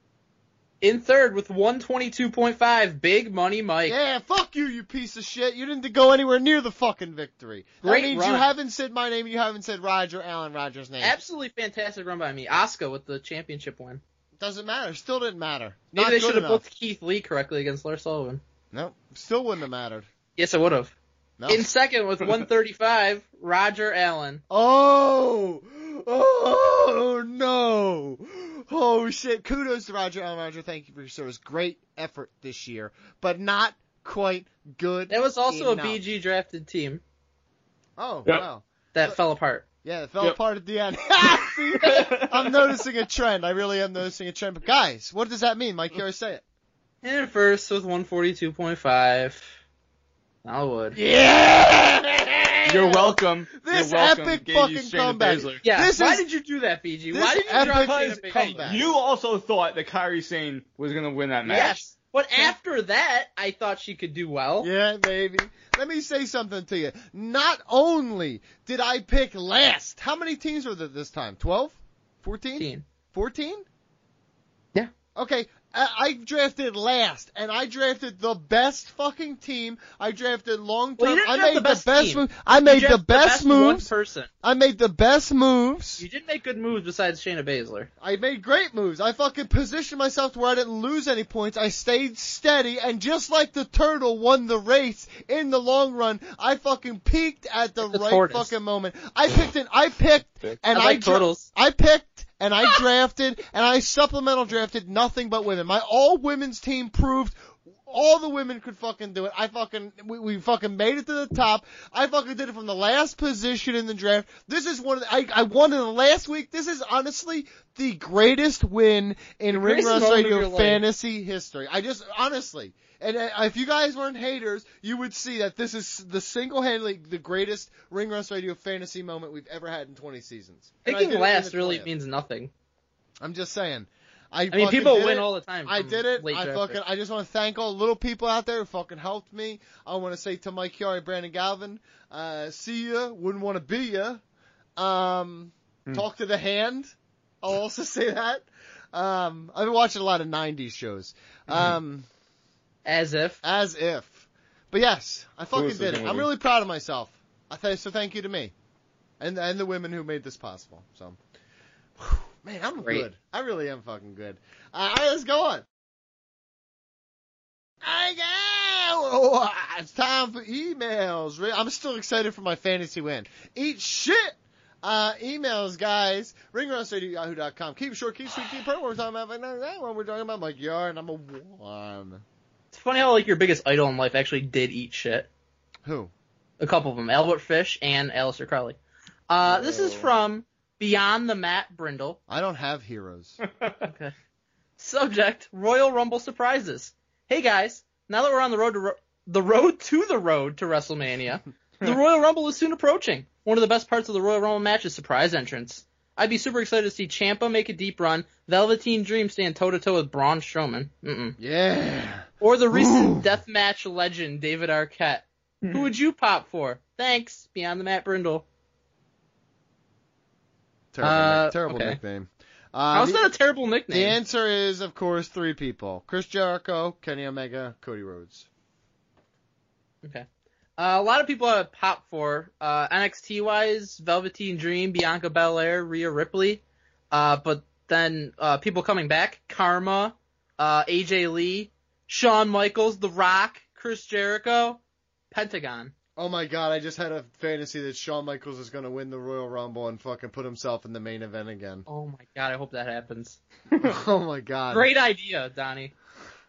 In third with 122.5, Big Money Mike. Yeah, fuck you, you piece of shit. You didn't go anywhere near the fucking victory. Great that means you run. haven't said my name. You haven't said Roger Allen Rogers' name. Absolutely fantastic run by me. Oscar with the championship win. Doesn't matter. Still didn't matter. Maybe Not they good should have enough. booked Keith Lee correctly against Lars Sullivan. Nope. Still wouldn't have mattered. Yes, I would have. No. In second with 135, Roger Allen. Oh, oh no! Oh shit! Kudos to Roger Allen. Roger, thank you for your service. Great effort this year, but not quite good. That was also enough. a BG drafted team Oh Yep. wow! that fell apart. Yeah, it fell Yep. apart at the end. See? I'm noticing a trend. I really am noticing a trend. But guys, what does that mean? Mike, you always say it. And in first with 142.5, Alwood. Yeah! You're welcome. This You're welcome. epic Gave you fucking Shayna comeback. Baszler. Yeah, This why is- did you do that, BG? this Why did you epic drop is Shayna Baszler? comeback. You also thought that Kyrie Sane was gonna win that match. Yes, but after that, I thought she could do well. Yeah, baby. Let me say something to you. Not only did I pick last, how many teams were there this time? 12? 14? 15. 14? Yeah. Okay, I, I drafted last, and I drafted the best fucking team. I drafted long Well, term. you didn't I draft made the best team. move. I You made the drafted best one moves. person. I made the best moves. You didn't make good moves besides Shayna Baszler. I made great moves. I fucking positioned myself to where I didn't lose any points. I stayed steady, and just like the turtle won the race in the long run, I fucking peaked at the, Like the right tortoise. fucking moment. I picked and I picked and I I, like dra- turtles. I picked and I drafted and I supplemental drafted nothing but women. My all women's team proved all the women could fucking do it. I fucking we, we fucking made it to the top. I fucking did it from the last position in the draft. This is one of the, I I won in the last week. This is honestly the greatest win in Ring greatest Rust moment of Radio your life. fantasy history. I just honestly, and uh, if you guys weren't haters, you would see that this is the single-handedly the greatest Ring Rust Radio fantasy moment we've ever had in 20 seasons. And I did Picking it in last the really 20th. means nothing. I'm just saying. I, I mean, fucking people did win it. all the time. I from did it. late I draft fucking. picks. I just want to thank all the little people out there who fucking helped me. I want to say to Mike Chiari, Brandon Galvin, uh, see ya. Wouldn't want to be ya. Um, talk to the hand. I'll also say that. Um, I've been watching a lot of '90s shows. Um, As if. as if. But yes, I fucking was the did it. movie? I'm really proud of myself. I th- so thank you to me, and and the women who made this possible. So, Whew, man, I'm Great. good. I really am fucking good. Uh, all right, let's go on. I go. Oh, it's time for emails. Re- I'm still excited for my fantasy win. Eat shit. Uh, emails, guys. Ringroundradio.yahoo.com. Keep it short, keep sweet, keep purple. We're talking about right now. That one we're talking about Mike Yard, number one. It's funny how like your biggest idol in life actually did eat shit. Who? A couple of them, Albert Fish and Alistair Crowley. Uh, this is from Beyond the Mat Brindle. I don't have heroes. Okay. Subject: Royal Rumble surprises. Hey guys, now that we're on the road to ro- the road to the road to WrestleMania, the Royal Rumble is soon approaching. One of the best parts of the Royal Rumble match is surprise entrance. I'd be super excited to see Champa make a deep run, Velveteen Dream stand toe to toe with Braun Strowman, Mm-mm. yeah. or the recent deathmatch legend David Arquette. Who would you pop for? Thanks, Beyond the Matt Brindle. Terrible, Uh, nick- terrible okay. nickname. How's Uh, the, that a terrible nickname? the answer is, of course, three people: Chris Jericho, Kenny Omega, Cody Rhodes. Okay. Uh, a lot of people have pop for uh, NXT wise, Velveteen Dream, Bianca Belair, Rhea Ripley, uh, but then uh, people coming back, Karma, uh, AJ Lee, Shawn Michaels, The Rock, Chris Jericho, Pentagon. Oh my God! I just had a fantasy that Shawn Michaels is going to win the Royal Rumble and fucking put himself in the main event again. Oh my god, I hope that happens. oh my God! Great idea, Donnie.